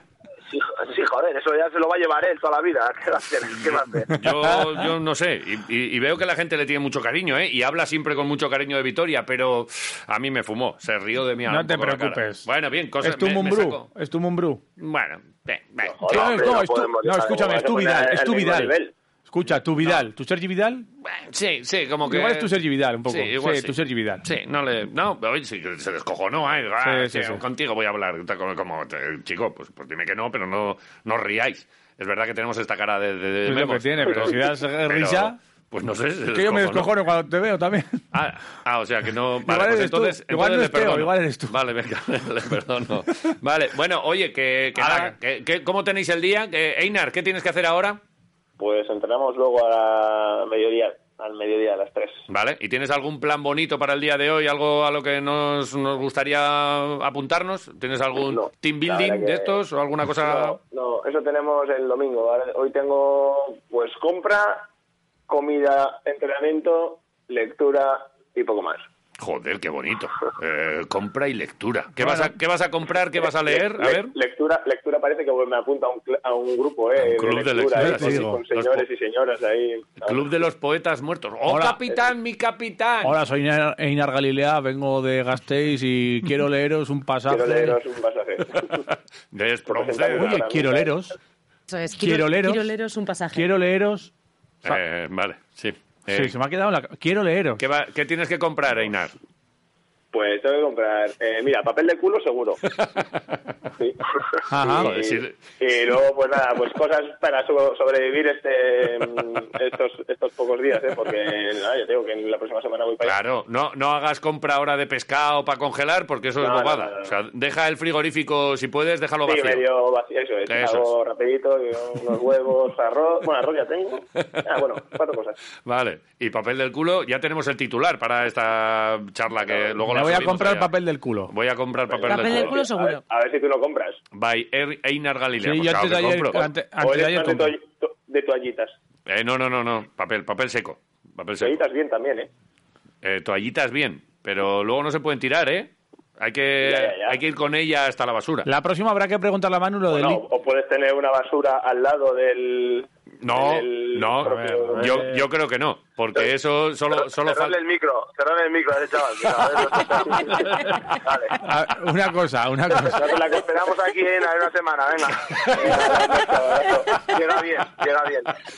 Sí, sí, joder, eso ya se lo va a llevar él toda la vida. ¿Qué va a hacer? ¿Qué va a hacer? Yo, yo no sé. Y, y- y veo que la gente le tiene mucho cariño, ¿eh? Y habla siempre con mucho cariño de Vitoria, pero a mí me fumó. Se rió de mí. ahora No un te poco la cara. preocupes. Bueno, bien, cosas. Es tu me- me Mumbrú, saco. es tu Mumbrú. Bueno, ve, ve. Joder, No, no, hombre, no, no es tu- podemos no, dejar escúchame, como es tu vas a poner Vidal, es al tu mismo Vidal. nivel. Escucha, tu Vidal, tu Sergi Vidal, Sí, sí, como que. Igual es tu Sergi Vidal, un poco. Sí, tu Sergi Vidal. Sí, no le. No, hoy sí que se descojonó, ¿eh? Ah, Sí, sí, sí, sí. Contigo voy a hablar. tal Como, como, eh, chico, pues, pues dime que no, pero no, no os riáis. Es verdad que tenemos esta cara de. de, de es lo memos, que tiene, pero si das eh, pero, risa... Pues no sé. se Que yo me descojonó. descojono cuando te veo también. Ah, ah, o sea que no. Vale, Igual pues eres tú, entonces, entonces igual no le es Teo, perdono. igual eres tú. Vale, venga, le perdono. Vale, bueno, oye, que, que Ahora- nada, que- que- ¿cómo tenéis el día? Que, Einar, ¿qué tienes que hacer ahora? Pues entrenamos luego a mediodía, al mediodía a las 3. Vale, ¿y tienes algún plan bonito para el día de hoy? ¿Algo a lo que nos, nos gustaría apuntarnos? ¿Tienes algún No, team la building verdad de que- estos o alguna cosa? No, no, eso tenemos el domingo. Ahora- Hoy tengo pues compra, comida, entrenamiento, lectura y poco más. Joder, qué bonito. Eh, compra y lectura. ¿Qué, Bueno. vas a, ¿Qué vas a comprar? ¿Qué vas a leer? A Le- ver. Lectura, lectura parece que me apunta a un, cl- a un grupo, A un ¿eh? club de de lectura, lectura, ¿eh? te Con- digo. con, señores y señoras ahí. Club de los Poetas Muertos. ¡Oh, Hola. capitán, mi capitán! Hola, soy Einar, Einar Galilea, vengo de Gasteiz y quiero leeros un pasaje. Quiero leeros un pasaje. Despronceda. Oye, eh, Oye, quiero leeros, Eso es, Quiero quiero, leeros. quiero leeros un pasaje. quiero leeros. Eh, vale, sí. Eh, Sí, se me ha quedado en la. Quiero leeros. ¿qué, va- qué tienes que comprar, Einar? Pues tengo que comprar, eh, mira, papel de culo seguro. Sí. Ajá. Y- Joder, sí. y, luego, pues nada, pues cosas para so- sobrevivir este mm, estos estos pocos días, ¿eh? porque nada, ya tengo que en la próxima semana voy para allá. Claro, no, no hagas compra ahora de pescado para congelar porque eso es No, no, bobada. no, no. O sea, deja el frigorífico, si puedes, déjalo Sí, vacío. medio vacío, eso es. Eso Hago rapidito, y unos huevos, arroz. Bueno, arroz ya tengo. Ah, bueno, cuatro cosas. Vale, y papel del culo, ya tenemos el titular para esta charla que luego Me la voy a subimos comprar allá. papel del culo. Voy a comprar papel, Papel del del culo. culo seguro. Pues A ver, a ver si tú lo compras. By Er- Einar Galilea. Sí, pues yo claro antes de que ayer- compro. ante- o antes de eres ayer más de, compré. toall- to- de toallitas. Eh, no, no, no, no, papel, papel seco. Papel seco. Toallitas bien también, ¿eh? Eh, toallitas bien, pero luego no se pueden tirar, ¿eh? Hay que, Ya, ya, ya. Hay que ir con ella hasta la basura. La próxima habrá que preguntarle a Manu lo del... Bueno, li- o puedes tener una basura al lado del... No, del no, propio- yo, yo creo que no, porque eso solo, solo cerrarle falta... el micro, cerrarle el micro a ese chaval. mira, a ver. Vale. Ah, una cosa, una cosa. No te la Te esperamos aquí en a ver, una semana, venga. Llega bien, llega bien.